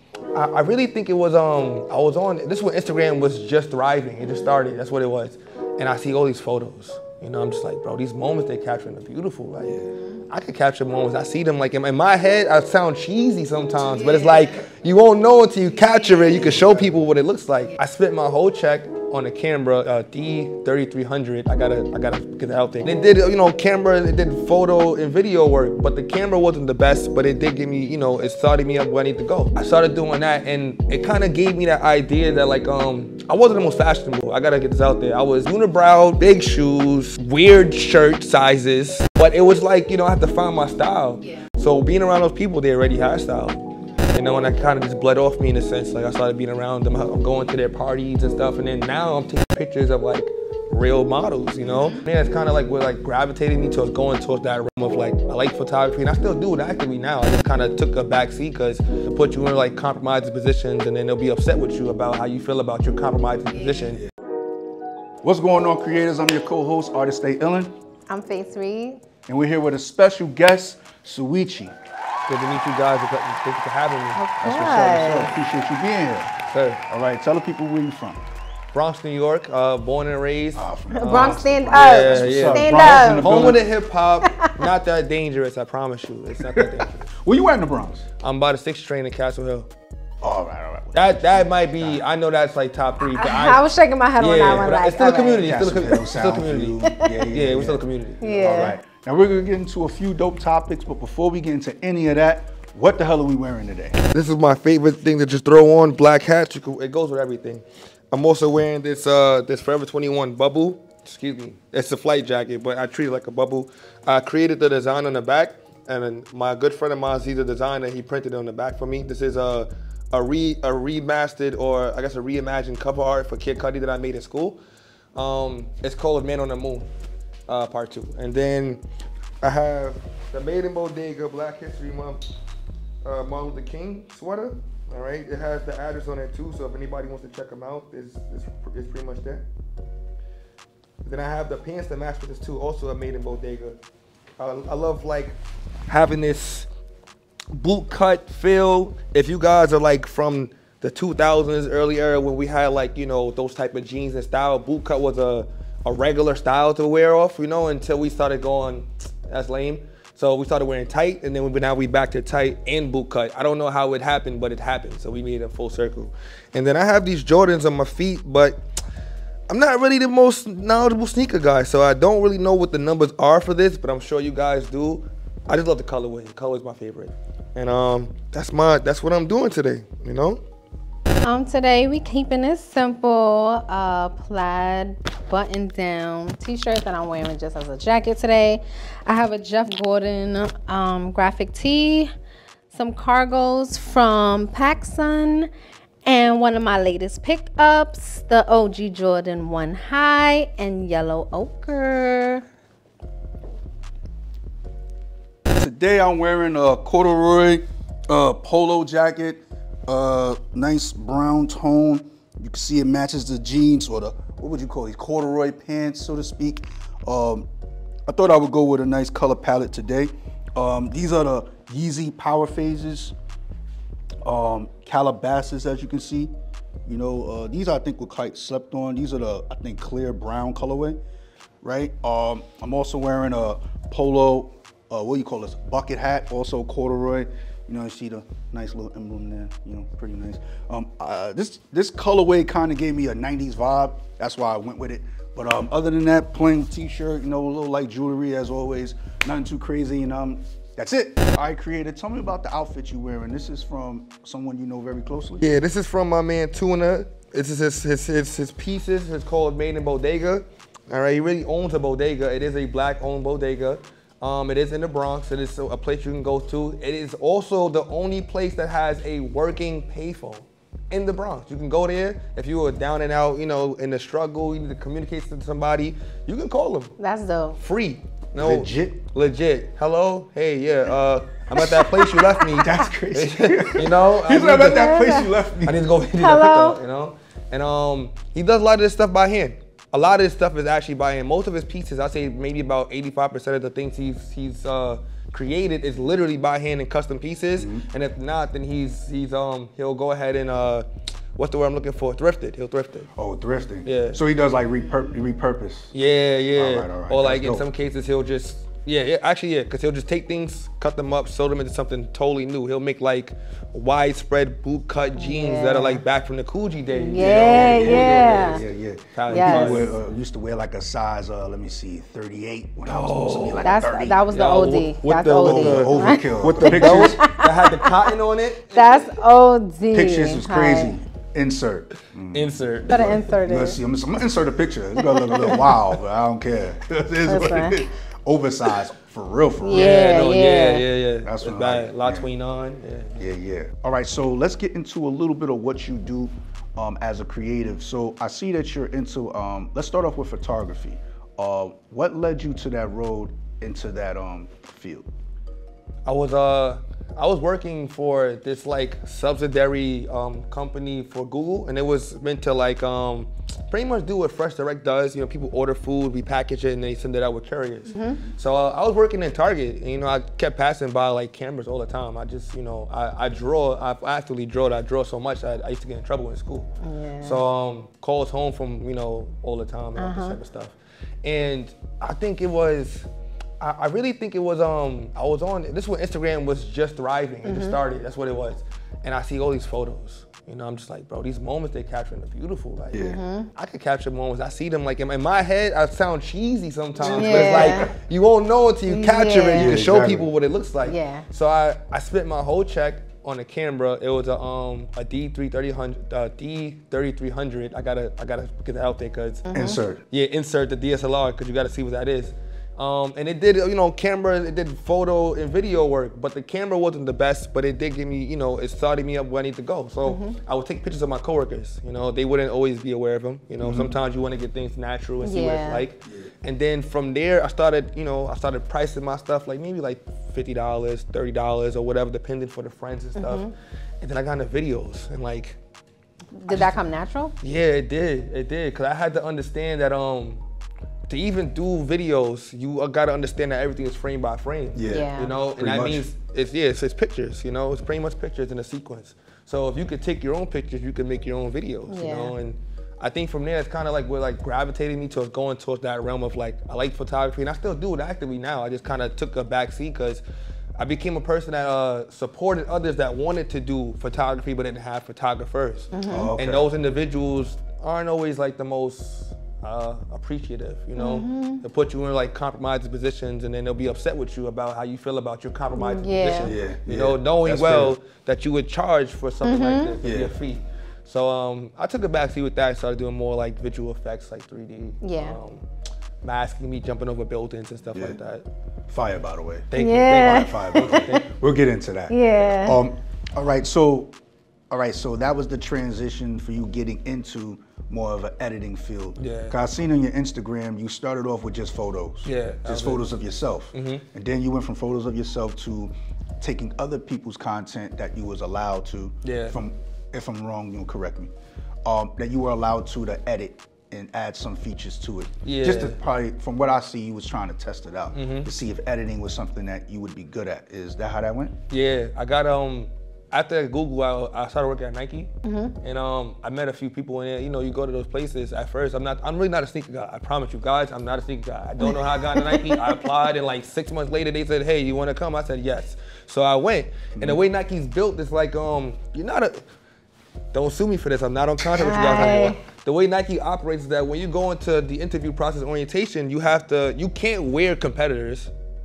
I, I really think it was. Um, I was on. This was Instagram was just thriving. It just started. That's what it was. And I see all these photos. You know, I'm just like, bro, these moments they're capturing are beautiful. Like, I could capture moments. I see them like in, in my head. I sound cheesy sometimes, but it's like you won't know until you capture it. You can show people what it looks like. I spent my whole check on a camera, uh, D3300. I gotta, I gotta get that out there. And it did, you know, camera. It did photo and video work, but the camera wasn't the best. But it did give me, you know, it started me up where I need to go. I started doing that, and it kind of gave me that idea that like, um, I wasn't the most fashionable. I gotta get this out there. I was unibrow, big shoes, weird shirt sizes, but it was like, you know, I had to find my style. Yeah. So being around those people, they already had style. You know, and I kind of just bled off me in a sense. Like I started being around them, I'm going to their parties and stuff, and then now I'm taking pictures of like real models. You know, yeah, it's kind of like what like gravitated me towards going towards that realm of like I like photography, and I still do it actively now. I just kind of took a back seat because to put you in like compromising positions, and then they'll be upset with you about how you feel about your compromising position. What's going on, creators? I'm your co-host, Artis Stayillin, I'm Faith Reed. and we're here with a special guest, Suichi. Good to meet you guys. Thank you for having me. That's what's up. What's up? Appreciate you being here. Sir, All right, tell the people where you from. Bronx, New York, uh, born and raised. Ah, from Bronx stand up. yeah, yeah. Stand Bronx up. Home of building. the hip hop, not that dangerous, I promise you. It's not that dangerous. Where you at in the Bronx? I'm by the sixth train in Castle Hill. All right, all right. That that might be, I know that's like top three, but I, I, was shaking my head on that one. but Like, it's still a okay. community. It's still a, Castle com- Hill, it's still a community. Soundview. Yeah, yeah, Yeah, we're still a community. Yeah. All right. Now we're gonna get into a few dope topics, but before we get into any of that, what the hell are we wearing today? This is my favorite thing to just throw on, black can, it goes with everything. I'm also wearing this uh this Forever 21 bubble. Excuse me. It's a flight jacket, but I treat it like a bubble. I created the design on the back, and my good friend of mine, he's a designer. He printed it on the back for me. This is a a re a remastered or I guess a reimagined cover art for Kid Cudi that I made in school. Um, it's called Man on the Moon, uh, part two. And then I have the Made in Bodega Black History Month uh, Martin Luther King sweater. All right, it has the address on it too, so if anybody wants to check them out, it's, it's, it's pretty much there. Then I have the pants that match with this too, also a made in bodega. Uh, I love like having this boot cut feel. If you guys are like from the 2000s, early era when we had like you know those type of jeans and style, boot cut was a a regular style to wear off, you know, until we started going, that's lame. So we started wearing tight, and then we, now we back to tight and boot cut. I don't know how it happened, but it happened. So we made a full circle. And then I have these Jordans on my feet, but I'm not really the most knowledgeable sneaker guy, so I don't really know what the numbers are for this, but I'm sure you guys do. I just love the colorway. Color is my favorite, and um, that's my that's what I'm doing today. You know, Um, today we keeping it simple. Uh, plaid button down t-shirt that I'm wearing just as a jacket today. I have a Jeff Gordon um, graphic tee, some cargos from PacSun, and one of my latest pickups, the OG Jordan One High and Yellow Ochre. Today I'm wearing a corduroy uh, polo jacket, uh, nice brown tone. You can see it matches the jeans or the what would you call these corduroy pants, so to speak. Um, I thought I would go with a nice color palette today. Um, these are the Yeezy Power Phases, um, Calabasas, as you can see. You know, uh, these I think were quite slept on. These are the I think clear brown colorway, right? Um, I'm also wearing a polo, uh, what do you call this? Bucket hat, also corduroy. You know, you see the nice little emblem there. You know, pretty nice. Um, uh, this this colorway kind of gave me a '90s vibe. That's why I went with it. But um, other than that, plain t-shirt, you know, a little light jewelry as always. Nothing too crazy, and um, that's it. All right, creator, tell me about the outfit you're wearing. This is from someone you know very closely. yeah, this is from my man Tuna. This is his his his, his pieces. It's called Made in Bodega. All right, he really owns a bodega. It is a black-owned bodega. Um, it is in the Bronx. It is a place you can go to. It is also the only place that has a working payphone in the Bronx. You can go there if you are down and out, you know, in the struggle. You need to communicate to somebody. You can call them That's dope. free. No, Legit? Legit. Hello. Hey, yeah. Uh, I'm at that place you left me. That's crazy. you know. He's need not at that place you left me. I need to go get a Hello? pickup, you know? And um, he does a lot of this stuff by hand. A lot of his stuff is actually by hand. Most of his pieces, I'd say maybe about 85% of the things he's he's uh created is literally by hand and custom pieces. Mm-hmm. And if not, then he's he's um he'll go ahead and uh what's the word I'm looking for? Thrifted. He'll thrift it. Oh, thrifting. Yeah. So he does like repur- repurpose. Yeah, yeah. All right, all right. Or That's like in dope. some cases he'll just yeah, yeah, actually yeah, because he'll just take things, cut them up, sew them into something totally new. He'll make like widespread boot cut jeans that are like back from the Coogi days. you know? Yeah, yeah. Yeah, yeah. Cali Yes. Wear, uh, used to wear like a size, uh, let me see, 38 when I was supposed to be like That's 30. that was the Yo, OD. with- with That's the- OD. the overkill. With the pictures, belt that had the cotton on it. That's OD. pictures was crazy. Hi. Insert. Mm. Insert. Better insert Let's see. I'm, I'm gonna insert a picture. It's gonna look a little wild, but I don't care. it is what it Listen. is. Oversized for real, for real. Yeah. Yeah, no, yeah, yeah. yeah, yeah. That's it's what I bad. like, La yeah. 29. Yeah. Yeah, yeah. All right, so let's get into a little bit of what you do um, as a creative. So I see that you're into. Um, let's start off with photography. Uh, what led you to that road into that um, field? I was uh I was working for this like subsidiary um, company for Google, and it was meant to like um, pretty much do what Fresh Direct does. You know, people order food, we package it, and they send it out with couriers. So uh, I was working in Target, and you know, I kept passing by like cameras all the time. I just, you know, I, I draw. I actually draw. I draw so much that I used to get in trouble in school. Yeah. So um, calls home from you know all the time and all this type of stuff. And I think it was. I, I really think it was um I was on this was when Instagram was just thriving. It just started. That's what it was. And I see all these photos. You know, I'm just like, bro, these moments they're capturing are beautiful. Like Yeah. I could capture moments. I see them like in, in my head, I sound cheesy sometimes. But it's like you won't know until you capture it. Yeah. You Yeah, can show exactly. people what it looks like. Yeah. So I, I spent my whole check on a camera. It was a um a D three thirty hundred uh, D thirty three hundred. I gotta I gotta get that out there because Insert. yeah, insert the DSLR because you got to see what that is. Um, and it did, you know, camera, it did photo and video work, but the camera wasn't the best, but it did give me, you know, it started me up where I need to go. So I would take pictures of my coworkers, you know, they wouldn't always be aware of them. You know, sometimes you want to get things natural and see what it's like. And then from there, I started, you know, I started pricing my stuff like maybe like $50, $30 or whatever, depending for the friends and stuff. And then I got into videos and like, Did that come natural? yeah, it did. It did. Cause I had to understand that um to even do videos, you gotta understand that everything is frame by frame. Yeah. Yeah. You know, and that much. means it's yeah, it's, it's pictures. You know, it's pretty much pictures in a sequence. So if you could take your own pictures, you could make your own videos. yeah. You know, and I think from there it's kind of like what like gravitated me towards going towards that realm of like I like photography and I still do it actively now. I just kind of took a back seat because I became a person that uh, supported others that wanted to do photography but didn't have photographers. Oh, okay. And those individuals aren't always like the most uh, appreciative, you know. Mm-hmm. They'll put you in like compromised positions, and then they'll be upset with you about how you feel about your compromised Yeah. position. Yeah, you yeah. know, knowing That's well fair. that you would charge for something Mm-hmm. like this, it'd Yeah. be a fee. So um, I took a backseat with that. and started doing more like visual effects, like 3D. Yeah. Um, masking me jumping over buildings and stuff Yeah. like that. Fire, by the way. Thank Yeah. you. Fire, fire. by the way. we'll get into that. Yeah. Um, all right, so, all right, so that was the transition for you getting into more of an editing field. Yeah. Cause I seen on your Instagram you started off with just photos. Yeah, Just photos of yourself. Mhm. And then you went from photos of yourself to taking other people's content that you was allowed to. Yeah. From, if I'm wrong, you know, correct me. Um, that you were allowed to to edit and add some features to it. Yeah. Just to probably, from what I see, you was trying to test it out Mm-hmm. to see if editing was something that you would be good at. Is that how that went? Yeah, I got um after Google, I, I started working at Nike, Mm-hmm. and um I met a few people in there. You know, you go to those places. At first, I'm not. I'm really not a sneaker guy. I promise you guys, I'm not a sneaker guy. I don't know how I got into Nike. I applied, and like six months later, they said, "Hey, you want to come?" I said, "Yes." So I went, and the way Nike's built is like um you're not a. Don't sue me for this. I'm not on contract with you guys anymore. The way Nike operates is that when you go into the interview process orientation, you have to. You can't wear competitors.